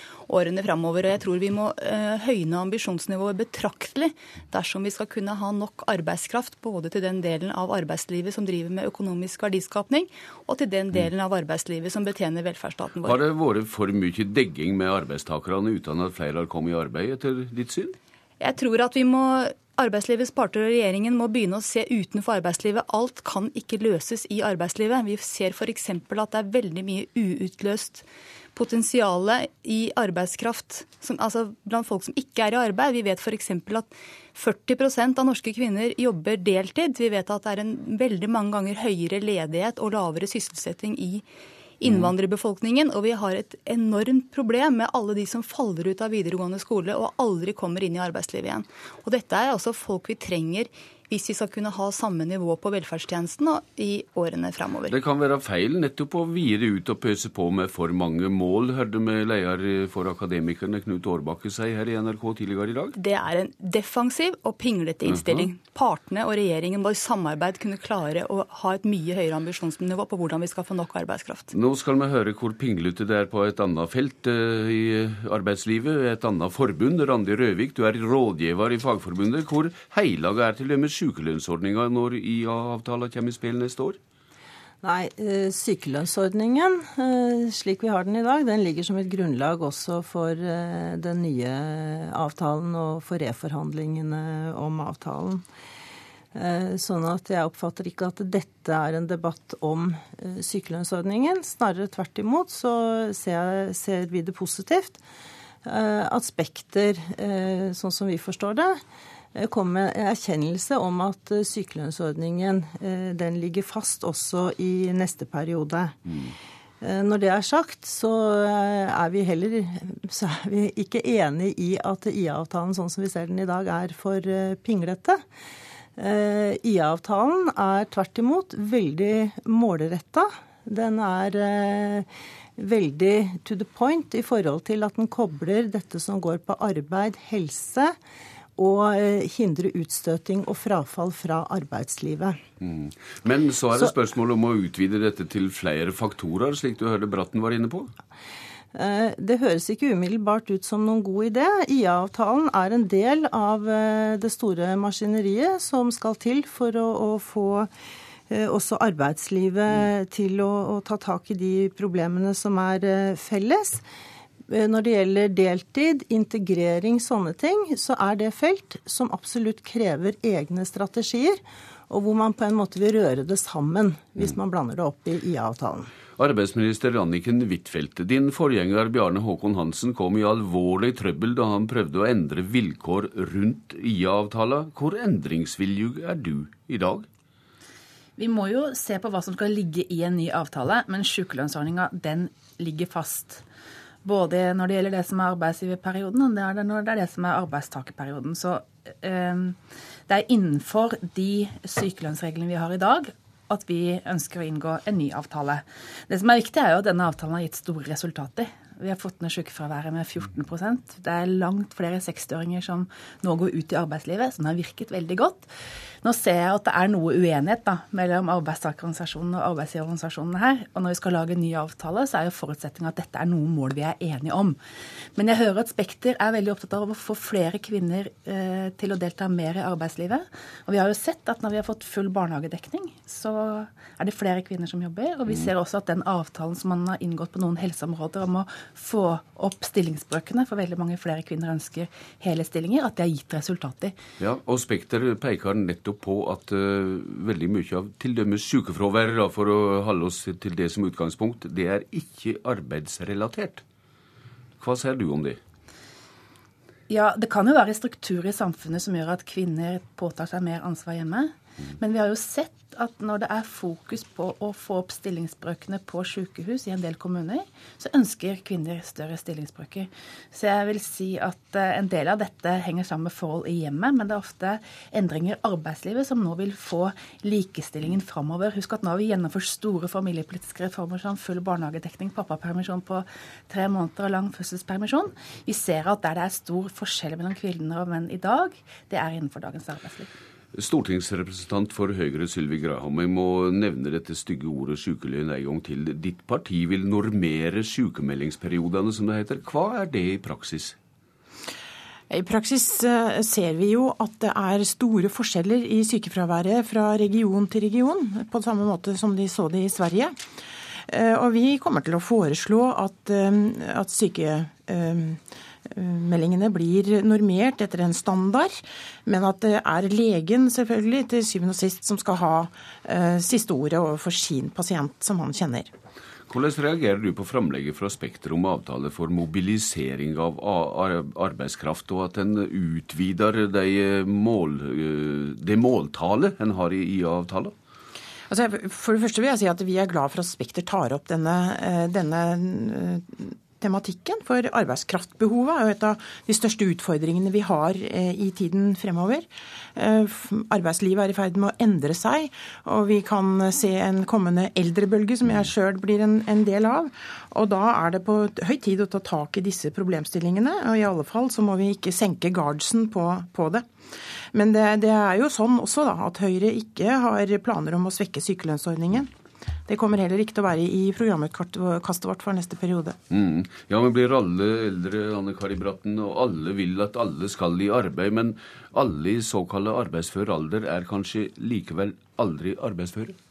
årene framover. Og jeg tror vi må uh, høyne ambisjonsnivået betraktelig dersom vi skal kunne ha nok arbeidskraft både til den delen av arbeidslivet som driver med økonomisk verdiskapning, og til den delen av arbeidslivet som betjener velferdsstaten vår. Har det vært for mye degging med arbeidstakerne uten at flere har kommet i arbeid, etter ditt syn? Jeg tror at vi må Arbeidslivets parter og regjeringen må begynne å se utenfor arbeidslivet. Alt kan ikke løses i arbeidslivet. Vi ser f.eks. at det er veldig mye uutløst potensialet i arbeidskraft som, altså blant folk som ikke er i arbeid. Vi vet f.eks. at 40% av norske kvinner jobber deltid. Vi vet at det er en veldig mange ganger høyere ledighet og lavere sysselsetting i innvandrerbefolkningen. Og vi har et enormt problem med alle de som faller ut av videregående skole og aldri kommer inn i arbeidslivet igjen. Og dette er altså folk vi trenger hvis vi skal kunne ha samme nivå på velferdstjenesten i årene framover. Det kan være feil nettopp å vire ut og pøse på med for mange mål, hørte vi leder for Akademikerne Knut Årbakke si her i NRK tidligere i dag? Det er en defensiv og pinglete innstilling. Uh -huh. Partene og regjeringen må i samarbeid kunne klare å ha et mye høyere ambisjonsnivå på hvordan vi skal få nok arbeidskraft. Nå skal vi høre hvor pinglete det er på et annet felt uh, i arbeidslivet, et annet forbund. Randi Røvik, du er rådgiver i Fagforbundet. Hvor heilaga er til dømes sykelønnsordninga når IA-avtala kommer i spill neste år? Nei, eh, sykelønnsordningen eh, slik vi har den i dag, den ligger som et grunnlag også for eh, den nye avtalen og for reforhandlingene om avtalen. Sånn at jeg oppfatter ikke at dette er en debatt om sykelønnsordningen. Snarere tvert imot så ser, ser vi det positivt at Spekter, sånn som vi forstår det, kom med en erkjennelse om at eh, sykelønnsordningen eh, den ligger fast også i neste periode. Mm. Når det er sagt, så er vi heller så er vi ikke enig i at IA-avtalen sånn som vi ser den i dag, er for pinglete. IA-avtalen er tvert imot veldig målretta. Den er veldig to the point i forhold til at den kobler dette som går på arbeid, helse, og eh, hindre utstøting og frafall fra arbeidslivet. Mm. Men så er det spørsmål om å utvide dette til flere faktorer, slik du hørte Bratten var inne på? Eh, det høres ikke umiddelbart ut som noen god idé. IA-avtalen er en del av eh, det store maskineriet som skal til for å, å få også arbeidslivet til å, å, ta tak i de problemene som er felles. Eh, når det gjelder deltid, integrering, sånne ting, så er det felt som absolutt krever egne strategier, og hvor man på en måte vil røre det sammen hvis man blander det opp i IA-avtalen. Arbeidsminister Anniken Huitfeldt, din forgjenger Bjarne Håkon Hansen kom i alvorlig trøbbel da han prøvde å endre vilkår rundt IA-avtala. Hvor endringsvillig er du i dag? Vi må jo se på hva som skal ligge i en ny avtale, men sykelønnsordninga den ligger fast. Både når det gjelder det som er arbeidsgiverperioden, og det når det er det som er arbeidstakerperioden. Så eh, det er innenfor de sykelønnsreglene vi har i dag, at vi ønsker å inngå en ny avtale. Det som er viktig, er jo at denne avtalen har gitt store resultater. Vi har fått ned sykefraværet med 14% Det er langt flere 60-åringer som nå går ut i arbeidslivet, som har virket veldig godt. Nå ser jeg at det er noe uenighet da, mellom arbeidstakerorganisasjonene og arbeidsgiverorganisasjonene her. Og når vi skal lage en ny avtale, så er jo forutsetninga at dette er noen mål vi er enige om. Men jeg hører at Spekter er veldig opptatt av å få flere kvinner eh, til å delta mer i arbeidslivet. Og vi har jo sett at når vi har fått full barnehagedekning, så er det flere kvinner som jobber. Og vi ser også at den avtalen som man har inngått på noen helseområder om å få opp stillingsbrøkene, for veldig mange flere kvinner ønsker hele stillinger, at det har gitt resultater. Ja, og Spekter peker nettopp på at uh, veldig mye av t.d. dømes sykefraværet, for å holde oss til det som utgangspunkt, det er ikke arbeidsrelatert. Hva ser du om det? Ja, Det kan jo være strukturer i samfunnet som gjør at kvinner påtar seg mer ansvar hjemme. Men vi har jo sett at når det er fokus på å få opp stillingsbrøkene på sykehus i en del kommuner, så ønsker kvinner større stillingsbrøker. Så jeg vil si at eh, en del av dette henger sammen med forhold i hjemmet, men det er ofte endringer i arbeidslivet som nå vil få likestillingen framover. Husk at nå har vi gjennomført store familiepolitiske reformer som full barnehagedekning, pappapermisjon på tre måneder og lang fødselspermisjon. Vi ser at der det er stor forskjell mellom kvinner og menn i dag, det er innenfor dagens arbeidsliv. Stortingsrepresentant for Høyre Sylvi Graham, jeg må nevne dette stygge ordet sykeløgn en gang til. Ditt parti vil normere sykemeldingsperiodene, som det heter. Hva er det i praksis? I praksis eh, ser vi jo at det er store forskjeller i sykefraværet fra region til region, på samme måte som de så det i Sverige. Eh, og vi kommer til å foreslå at, eh, at syke meldingene blir normert etter en standard, men at det er legen selvfølgelig til syvende og sist som skal ha eh, siste ordet overfor sin pasient, som han kjenner. Hvordan reagerer du på framlegget fra Spekter om avtale for mobilisering av arbeidskraft, og at en utvider det mål, de måltallet en har i IA-avtalen? Altså, for det første vil jeg si at Vi er glad for at Spekter tar opp denne, eh, denne tematikken. For arbeidskraftbehovet er jo et av de største utfordringene vi har eh, i tiden fremover. Eh, arbeidslivet er i ferd med å endre seg, og vi kan se en kommende eldrebølge som jeg sjøl blir en, en, del av. Og da er det på høy tid å ta tak i disse problemstillingene. Og i alle fall så må vi ikke senke guardsen på, på det. Men det, det, er jo sånn også da, at Høyre ikke har planer om å svekke sykelønnsordningen. Det kommer heller ikke til å være i programutkastet vårt for neste periode. Mm. Ja, men blir alle eldre, Anne Kari Bratten, og alle vil at alle skal i arbeid. Men alle i såkalt arbeidsfør alder er kanskje likevel aldri arbeidsføre?